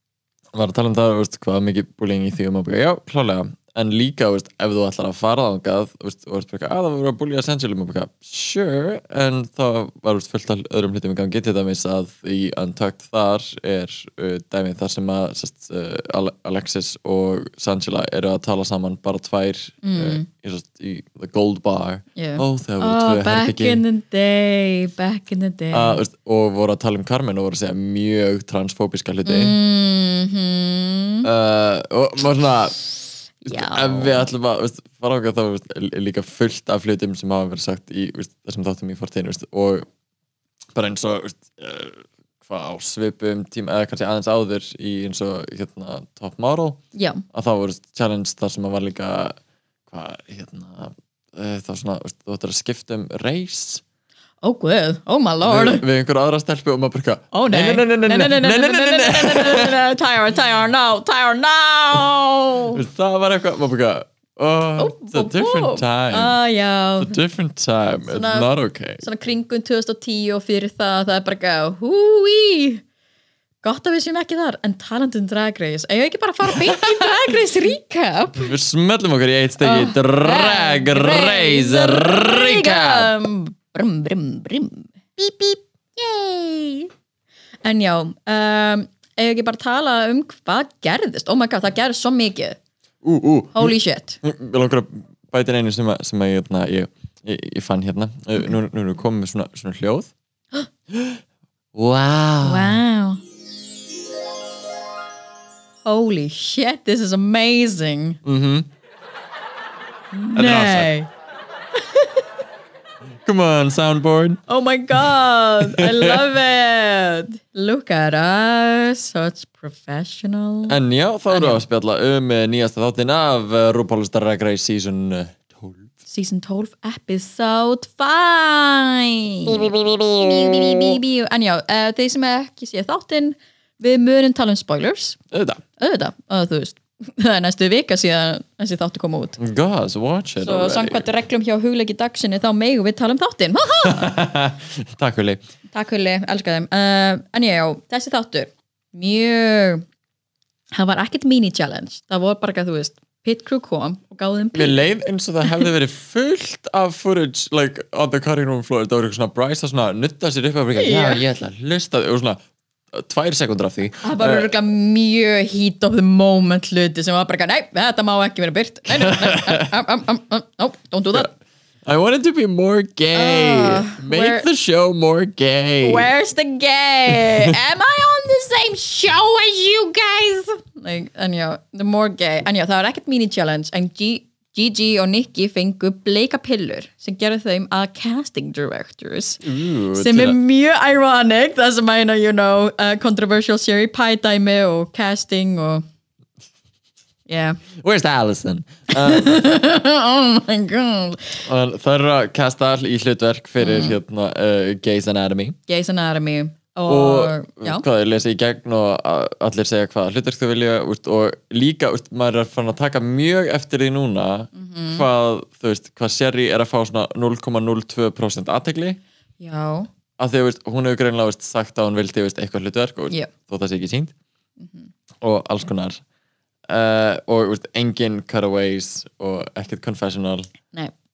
var að tala um það, veist, hvað mikið búling í því um að búið, já, klálega en líka, veist, ef þú ætlar að fara þangað veist, og veist, bara, að það voru að búlja essentialum og bara, sure, en það var veist, fullt af öðrum hlutum í gangi til dæmis að í Untucked þar er uh, dæmið þar sem að sest, uh, Ale- Alexis og Sangela eru að tala saman bara tvær mm. uh, í, sest, í The Gold Bar Yeah. ó, það voru tvö back herbyggin in the day, back in the day. Að, veist, og voru að tala um Carmen og voru að segja mjög transfóbiska hluti Mm. Mhm. uh, og maður svona veist, Já. ef við ætlum að veist, fara okkar þá veist, er líka fullt af hlutum sem hafa verið sagt í veist, þessum þáttum í fortíðinu veist, og bara eins og veist, uh, hvað á svipum tíma eða kannski aðeins áður í eins og hérna, top model Já, að þá voru challenge þar sem að var líka hvað hérna uh, þá svona veist, þú ættir að skipta um race oh guð, oh my lord. við, við einhver aðra stelpu og maður bara eitthvað, Ó nei, nei, nei, nei, nei, nei, nei, nei, nei, nei, nei. nei, Tyra, Tyra, no, Tyra, no Veist, það var eitthvað maður bara eitthvað, oh, it's a different time Ah, já, a different time, it's Svona- not okay svona kringum 2010 og fyrir það, það er bara gæða, húi Gott að við séum ekki þar, en talandi um Drag Race Eigum við ekki bara að fara beint í Drag Race recap? Við smellum okkur í eitt stegi Ah, Drag Race Recap Brum, brum, brum Bíp, bíp, yay En já, um, eigum við ekki bara að tala um hvað gerðist Oh my god, það gerðist svo mikið Ú, ú, Holy shit við langar að bæta inn einu sem, að, sem að, ég, hérna, ég, ég, ég fann hérna okay. Nú nú erum við komið með svona, svona hljóð Wow, Wow. Holy shit, this is amazing. Mm Nei. Come on, soundboard Oh my god, I love it. Look at us, such professional. En já, þá erum við að spjalla um eh, nýjasta þáttin af eh, RuPaul's Drag Race Season eh, 12 Season 12, episode 5. Bíu, bíu, bíu, bíu. En já, uh, þeir sem ekki sé þáttinn, við munum tala um spoilers. Þetta, Auðvitað, uh, þú veist, það er næstu vika síðan þessi þáttu koma út. guys, watch it Svo already. samkvæmt reglum hjá hugleiki dagsinni þá megum við tala um þáttinn. Ha, ha! Takk Huli Takk Hulli, elska þeim. Uh, en já, þessi þáttur, mjög, það var ekkert mini-challenge. Það voru bara ekki að þú veist, pit crew kom og gáði þeim Mér pit. leið eins og það hefði verið fullt af footage like on the cutting room floor það voru eitthvað svona Bryce að svona nutta sér upp og bara Já. já ég ætla að hlusta og svona uh, tvær sekundur af því Það var Eh, örgulega mjög heat of the moment hluti sem var bara ekki, nei, þetta má ekki vera byrt. Nei, nei, nei, um, um, um, um, no, don't do that. I wanted to be more gay Ah, make where- the show more gay Where's the gay? Am I on the same show as you guys? Like, en já, the more gay. En já, það var ekkert mini-challenge, en G- Gigi og Nikki fengu bleika pillur sem gerðu þeim að casting directors Ú, sem til er að- mjög ironic það sem að, you know, you know, uh, controversial Sherry Pie dæmi og casting og yeah Where's Allison oh my god En það eru að kasta all í hlutverk fyrir Mm. hérna uh, Gays Anatomy Grey's Anatomy og, og já, hvað þau lesa í gegn og a- allir segja hvað hlutverk þau vilja úst, og líka, úst, maður er fann að taka mjög eftir því núna Mhm. hvað, þú veist, hvað Sherry er að fá svona 0,02% aðtegli já af því að úst, hún hefur greinlega úst, sagt að hún vildi úst, eitthvað hlutverk og Já. Mhm. yeah. þó það sé ekki sínt og alls konar uh, og úst, engin cutaways og ekkert confessional nei